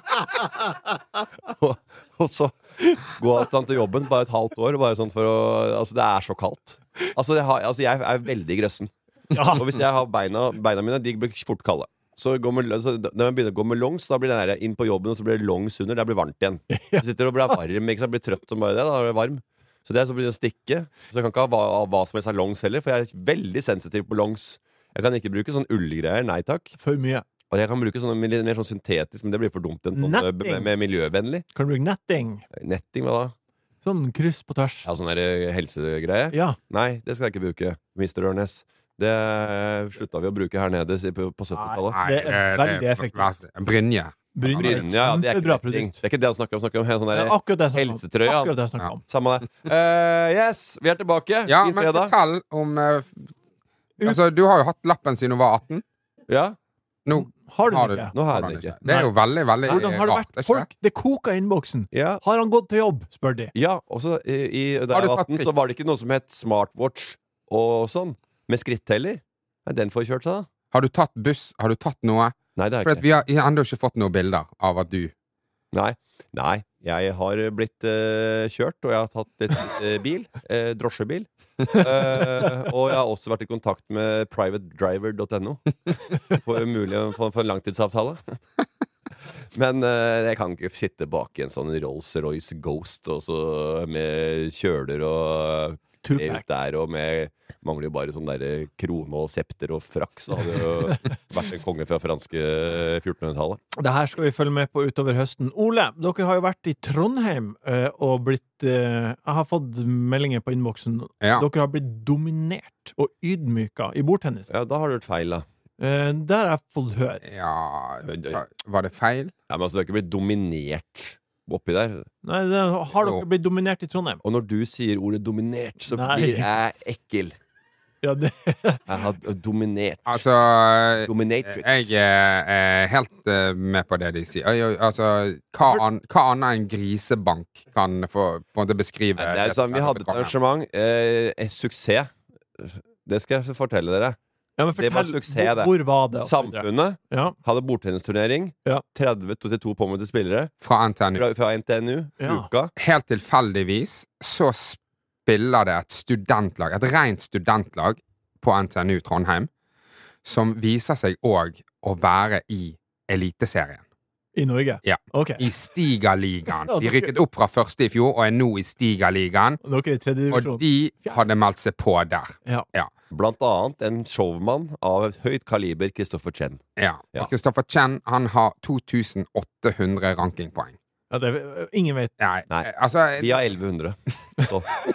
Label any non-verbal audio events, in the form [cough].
og, og så gå sånn til jobben bare et halvt år. Bare sånn for å, altså Det er så kaldt. Altså, jeg, har, altså, jeg er veldig grøssen. Ja. Og hvis jeg har beina, beina mine, de blir fort kalde. Så går med, altså, da- når jeg begynner å gå med longs, da blir det der inn på jobben, og så blir det longs under. Der blir det varmt igjen. Du sitter og blir varm, ikke sant? blir trøtt som bare det. Da blir det varm. Så det er så blir det å stikke. Så jeg kan ikke ha hva, ha hva som helst av longs heller, for jeg er veldig sensitiv på longs. Jeg kan ikke bruke sånn ullgreier. Nei takk. For mye. Og jeg kan bruke sånne mil- mer sånn syntetisk, men det blir for dumt. En sånn, Netting. med, med miljøvennlig. Kan du bruke netting? Netting, hva da? Sånn kryss på tvers. Ja, sånn der, eh, helsegreie. Ja. Nei, det skal jeg ikke bruke, Mr. Ørnes. Det eh, slutta vi å bruke her nede si- på, på 70-tallet. Nei, Det er eh, veldig effektivt. Brynje. Bryn er et Brynja, ja, det er kjempebra ikke netting. produkt. Det er ikke det han snakker om. [laughs] Han snakker om en sånn Det der er akkurat det jeg snakket om. helsetrøye. Akkurat det jeg snakket Ja. om. Samme det. Eh, yes, vi er tilbake Ja, i men fredag. fortell om eh, f- Altså, du har jo hatt lappen siden du var 18. Ja, Nå Har du har du den ikke? nå har har jeg du den ikke. Det er jo veldig, veldig Hvordan har det rart, er vært? ikke det? Folk, det koker i innboksen. Ja, Har han gått til jobb, spør de. ja og så i, i, da Har jeg du var tatt 18, skritt? så var det ikke noe som het smartwatch og sånn. Med skritteller. Nei, den får kjørt seg, da. Har du tatt buss? Har du tatt noe? Nei, det er For ikke at vi har vi har ennå ikke fått noen bilder av at du Nei. Nei, jeg har blitt eh, kjørt, og jeg har tatt litt eh, bil. eh, drosjebil. Eh, og jeg har også vært i kontakt med privatedriver.no for mulig for, for en langtidsavtale. Men eh, jeg kan ikke sitte bak i en sånn Rolls-Royce Ghost og så med kjøler og det Tupac. ut der, og med Mangler jo bare sånn der krone og septer og frakk, så hadde jeg jo vært en konge fra franske eh, 1400-tallet. Det her skal vi følge med på utover høsten. Ole, dere har jo vært i Trondheim eh, og blitt eh, Jeg har fått meldinger på innboksen. Ja. Dere har blitt dominert og ydmyka i bordtennis. Ja, da har du hørt feil, da. Eh, der har jeg fått høre. ja hva- Var det feil? Ja, men altså, du har ikke blitt dominert oppi der. Nei, det, har Jo. dere blitt dominert i Trondheim? Og når du sier ordet dominert, så Nei. blir jeg ekkel. Ja, det, Jeg har dominert. Altså eh, Dominatrix. Jeg er, er helt eh, med på det de sier. Oi, oi, Altså, hva, an, hva annet enn grisebank kan få, på en måte beskrive Nei, det er det sånn, vi som hadde et kommer? arrangement. Eh, en suksess. Det skal jeg fortelle dere. ja, men Det var fortell, suksess, hvor- det. Hvor var det? og så videre? Samfunnet Ja. hadde bordtennisturnering. Ja. 30-22 påmeldte spillere Fra NTNU. fra, fra NTNU. Ja. Uka. Helt tilfeldigvis så spiller det et studentlag, et rent studentlag, på NTNU Trondheim, som viser seg òg å være i Eliteserien. I Norge? Ja. Ok. I Stigaligaen. De rykket opp fra første i fjor og er nå i Stigaligaen. Dere er i tredje Og divisjon? de hadde meldt seg på der. Ja. Blant annet en showmann av et høyt kaliber, Christopher Chen. Ja. Ja. Og Kristoffer Chen han har 2800 rankingpoeng. ja det, er- eh, ingen vet. Nei, Nei. eh, altså Vi har 1100. Så,